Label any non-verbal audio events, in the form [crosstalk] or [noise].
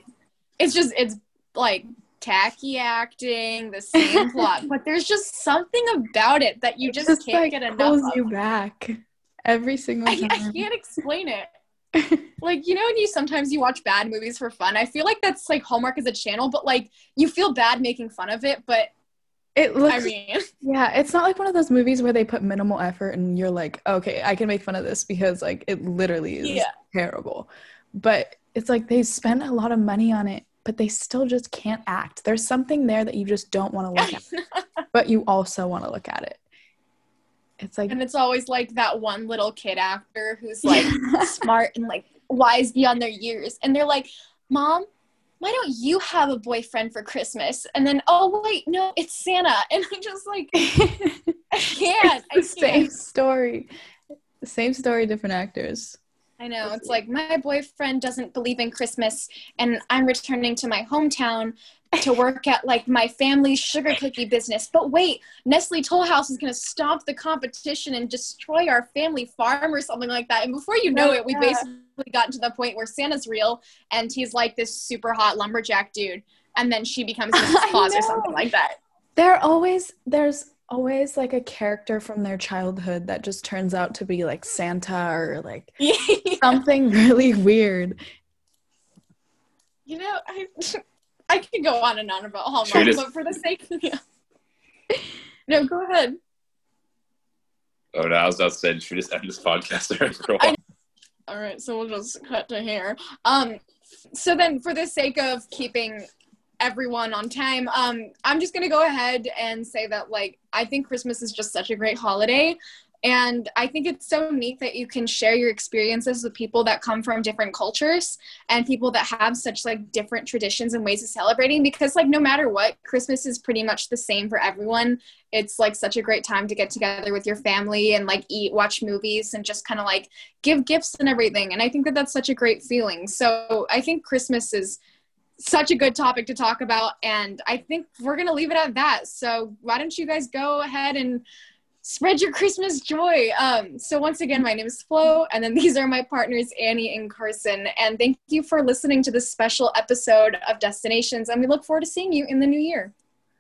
It's just it's like tacky acting, the same [laughs] plot, but there's just something about it that you just, just can't like get enough pulls of. you back every single I, time. I can't explain it. [laughs] like you know when you sometimes you watch bad movies for fun i feel like that's like hallmark as a channel but like you feel bad making fun of it but It looks i mean [laughs] Yeah, it's not like one of those movies where they put minimal effort and you're like, okay, I can make fun of this because like it literally is Yeah. terrible. But it's like they spent a lot of money on it, but they still just can't act. There's something there that you just don't want to look [laughs] at, but you also want to look at it. It's like and it's always like that one little kid actor who's like [laughs] smart and like wise beyond their years and they're like mom why don't you have a boyfriend for christmas and then oh wait no it's santa [laughs] and I'm just like [laughs] i can't i the same can't story. The same story, different actors. I know. It's like my boyfriend doesn't believe in Christmas and I'm returning to my hometown to work at like my family's sugar cookie business. But wait, Nestle Toll House is going to stop the competition and destroy our family farm or something like that. And before you know Oh, it, we yeah. basically gotten to the point where Santa's real and he's like this super hot lumberjack dude. And then she becomes Mrs. [laughs] I Claus or something like that. There always there's always like a character from their childhood that just turns out to be like Santa or like [laughs] something really weird. You know, I [laughs] I could go on and on about Hallmark, Should but for the sake of yeah. No, go ahead. oh no, I was about to say, should we just end this podcast already for a I- while? All right, so we'll just cut to here. Um, so then, for the sake of keeping everyone on time, um, I'm just gonna go ahead and say that like I think Christmas is just such a great holiday, and I think it's so neat that you can share your experiences with people that come from different cultures and people that have such like different traditions and ways of celebrating. Because like no matter what, Christmas is pretty much the same for everyone. It's like such a great time to get together with your family and like eat, watch movies, and just kind of like give gifts and everything. And I think that that's such a great feeling. So I think Christmas is such a good topic to talk about. And I think we're going to leave it at that. So why don't you guys go ahead and spread your Christmas joy? Um, so once again, my name is Flo. And then [laughs] these are my partners, Annie and Carson. And thank you for listening to this special episode of Destinations. And we look forward to seeing you in the new year.